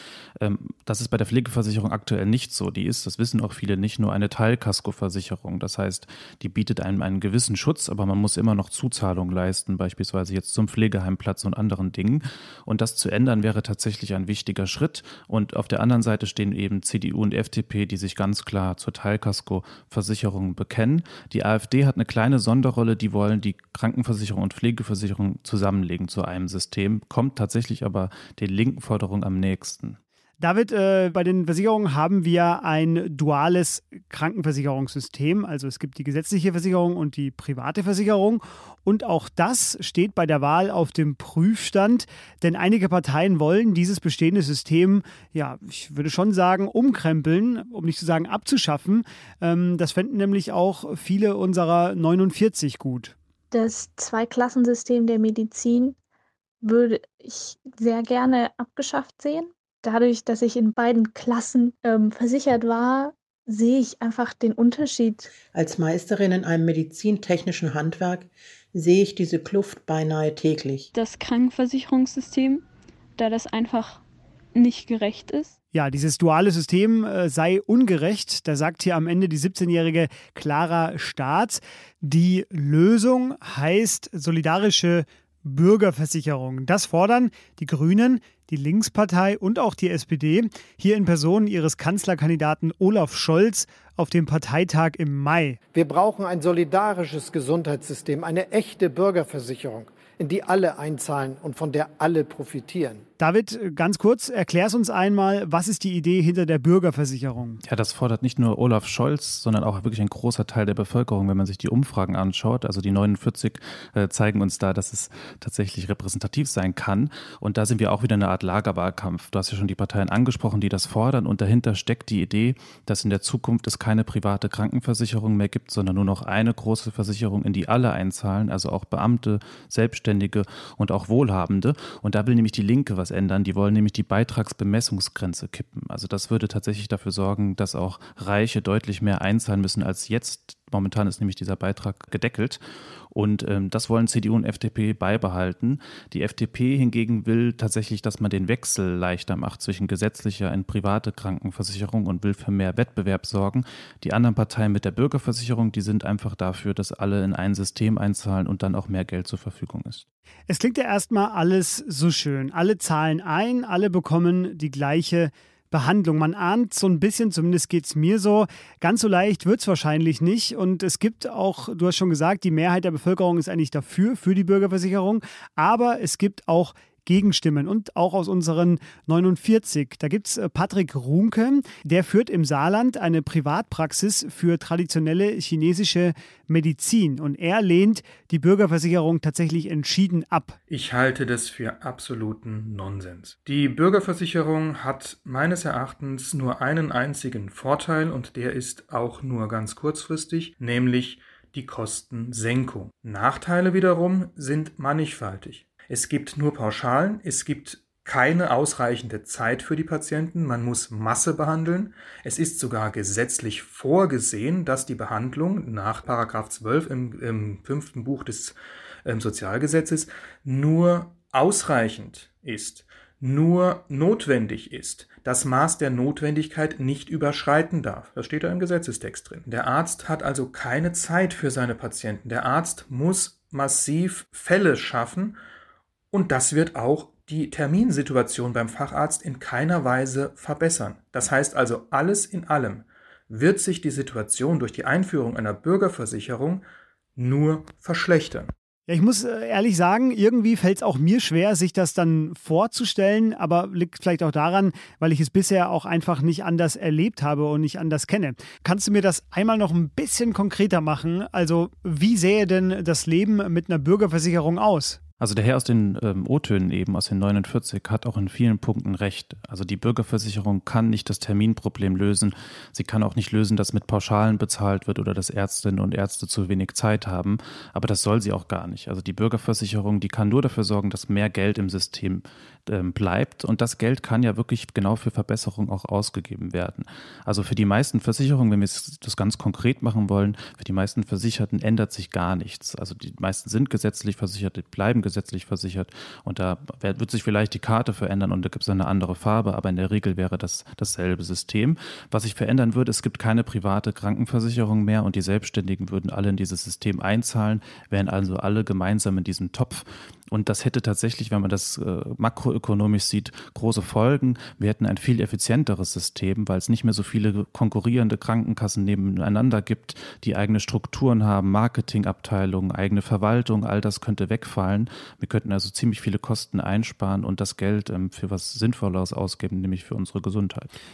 Ähm, das ist bei der Pflegeversicherung aktuell nicht so. Die ist, das wissen auch viele, nicht nur eine Teilkaskoversicherung. Das heißt, die bietet einem einen gewissen Schutz, aber man muss immer noch Zuzahlungen leisten, beispielsweise jetzt zum Pflegeheimplatz und anderen Dingen. Und das zu ändern wäre tatsächlich ein wichtiger Schritt. Und auf der anderen Seite stehen eben CDU CDU und FDP, die sich ganz klar zur Teilkasko-Versicherung bekennen. Die AfD hat eine kleine Sonderrolle, die wollen die Krankenversicherung und Pflegeversicherung zusammenlegen zu einem System, kommt tatsächlich aber den linken Forderungen am nächsten. David, äh, bei den Versicherungen haben wir ein duales Krankenversicherungssystem. Also es gibt die gesetzliche Versicherung und die private Versicherung. Und auch das steht bei der Wahl auf dem Prüfstand, denn einige Parteien wollen dieses bestehende System, ja, ich würde schon sagen, umkrempeln, um nicht zu sagen abzuschaffen. Ähm, das fänden nämlich auch viele unserer 49 gut. Das Zweiklassensystem der Medizin würde ich sehr gerne abgeschafft sehen dadurch, dass ich in beiden Klassen ähm, versichert war, sehe ich einfach den Unterschied. Als Meisterin in einem medizintechnischen Handwerk sehe ich diese Kluft beinahe täglich. Das Krankenversicherungssystem, da das einfach nicht gerecht ist? Ja, dieses duale System äh, sei ungerecht. Da sagt hier am Ende die 17-jährige Clara Staats. Die Lösung heißt solidarische Bürgerversicherung. Das fordern die Grünen, die Linkspartei und auch die SPD hier in Person ihres Kanzlerkandidaten Olaf Scholz auf dem Parteitag im Mai. Wir brauchen ein solidarisches Gesundheitssystem, eine echte Bürgerversicherung in die alle einzahlen und von der alle profitieren. David, ganz kurz, erklär's uns einmal, was ist die Idee hinter der Bürgerversicherung? Ja, das fordert nicht nur Olaf Scholz, sondern auch wirklich ein großer Teil der Bevölkerung, wenn man sich die Umfragen anschaut. Also die 49 äh, zeigen uns da, dass es tatsächlich repräsentativ sein kann. Und da sind wir auch wieder eine Art Lagerwahlkampf. Du hast ja schon die Parteien angesprochen, die das fordern. Und dahinter steckt die Idee, dass in der Zukunft es keine private Krankenversicherung mehr gibt, sondern nur noch eine große Versicherung, in die alle einzahlen, also auch Beamte, Selbstständige und auch Wohlhabende. Und da will nämlich die Linke was ändern. Die wollen nämlich die Beitragsbemessungsgrenze kippen. Also das würde tatsächlich dafür sorgen, dass auch Reiche deutlich mehr einzahlen müssen als jetzt. Momentan ist nämlich dieser Beitrag gedeckelt. Und ähm, das wollen CDU und FDP beibehalten. Die FDP hingegen will tatsächlich, dass man den Wechsel leichter macht zwischen gesetzlicher und private Krankenversicherung und will für mehr Wettbewerb sorgen. Die anderen Parteien mit der Bürgerversicherung, die sind einfach dafür, dass alle in ein System einzahlen und dann auch mehr Geld zur Verfügung ist. Es klingt ja erstmal alles so schön. Alle zahlen ein, alle bekommen die gleiche Behandlung. Man ahnt so ein bisschen, zumindest geht es mir so, ganz so leicht wird es wahrscheinlich nicht. Und es gibt auch, du hast schon gesagt, die Mehrheit der Bevölkerung ist eigentlich dafür, für die Bürgerversicherung. Aber es gibt auch Gegenstimmen und auch aus unseren 49. Da gibt es äh, Patrick Runke, der führt im Saarland eine Privatpraxis für traditionelle chinesische Medizin und er lehnt die Bürgerversicherung tatsächlich entschieden ab. Ich halte das für absoluten Nonsens. Die Bürgerversicherung hat meines Erachtens nur einen einzigen Vorteil und der ist auch nur ganz kurzfristig, nämlich die Kostensenkung. Nachteile wiederum sind mannigfaltig. Es gibt nur Pauschalen, es gibt keine ausreichende Zeit für die Patienten, man muss Masse behandeln. Es ist sogar gesetzlich vorgesehen, dass die Behandlung nach 12 im, im fünften Buch des ähm, Sozialgesetzes nur ausreichend ist, nur notwendig ist, das Maß der Notwendigkeit nicht überschreiten darf. Das steht da im Gesetzestext drin. Der Arzt hat also keine Zeit für seine Patienten. Der Arzt muss massiv Fälle schaffen, und das wird auch die Terminsituation beim Facharzt in keiner Weise verbessern. Das heißt also, alles in allem wird sich die Situation durch die Einführung einer Bürgerversicherung nur verschlechtern. Ja, ich muss äh, ehrlich sagen, irgendwie fällt es auch mir schwer, sich das dann vorzustellen, aber liegt vielleicht auch daran, weil ich es bisher auch einfach nicht anders erlebt habe und nicht anders kenne. Kannst du mir das einmal noch ein bisschen konkreter machen? Also, wie sähe denn das Leben mit einer Bürgerversicherung aus? Also der Herr aus den ähm, O-Tönen eben, aus den 49, hat auch in vielen Punkten recht. Also die Bürgerversicherung kann nicht das Terminproblem lösen. Sie kann auch nicht lösen, dass mit Pauschalen bezahlt wird oder dass Ärztinnen und Ärzte zu wenig Zeit haben. Aber das soll sie auch gar nicht. Also die Bürgerversicherung, die kann nur dafür sorgen, dass mehr Geld im System ähm, bleibt. Und das Geld kann ja wirklich genau für Verbesserungen auch ausgegeben werden. Also für die meisten Versicherungen, wenn wir das ganz konkret machen wollen, für die meisten Versicherten ändert sich gar nichts. Also die meisten sind gesetzlich versichert, bleiben gesetzlich gesetzlich versichert. Und da wird sich vielleicht die Karte verändern und da gibt es eine andere Farbe, aber in der Regel wäre das dasselbe System. Was sich verändern würde, es gibt keine private Krankenversicherung mehr und die Selbstständigen würden alle in dieses System einzahlen, wären also alle gemeinsam in diesem Topf. Und das hätte tatsächlich, wenn man das äh, makroökonomisch sieht, große Folgen. Wir hätten ein viel effizienteres System, weil es nicht mehr so viele konkurrierende Krankenkassen nebeneinander gibt, die eigene Strukturen haben, Marketingabteilungen, eigene Verwaltung, all das könnte wegfallen. Wir könnten also ziemlich viele Kosten einsparen und das Geld ähm, für was Sinnvolleres ausgeben, nämlich für unsere Gesundheit.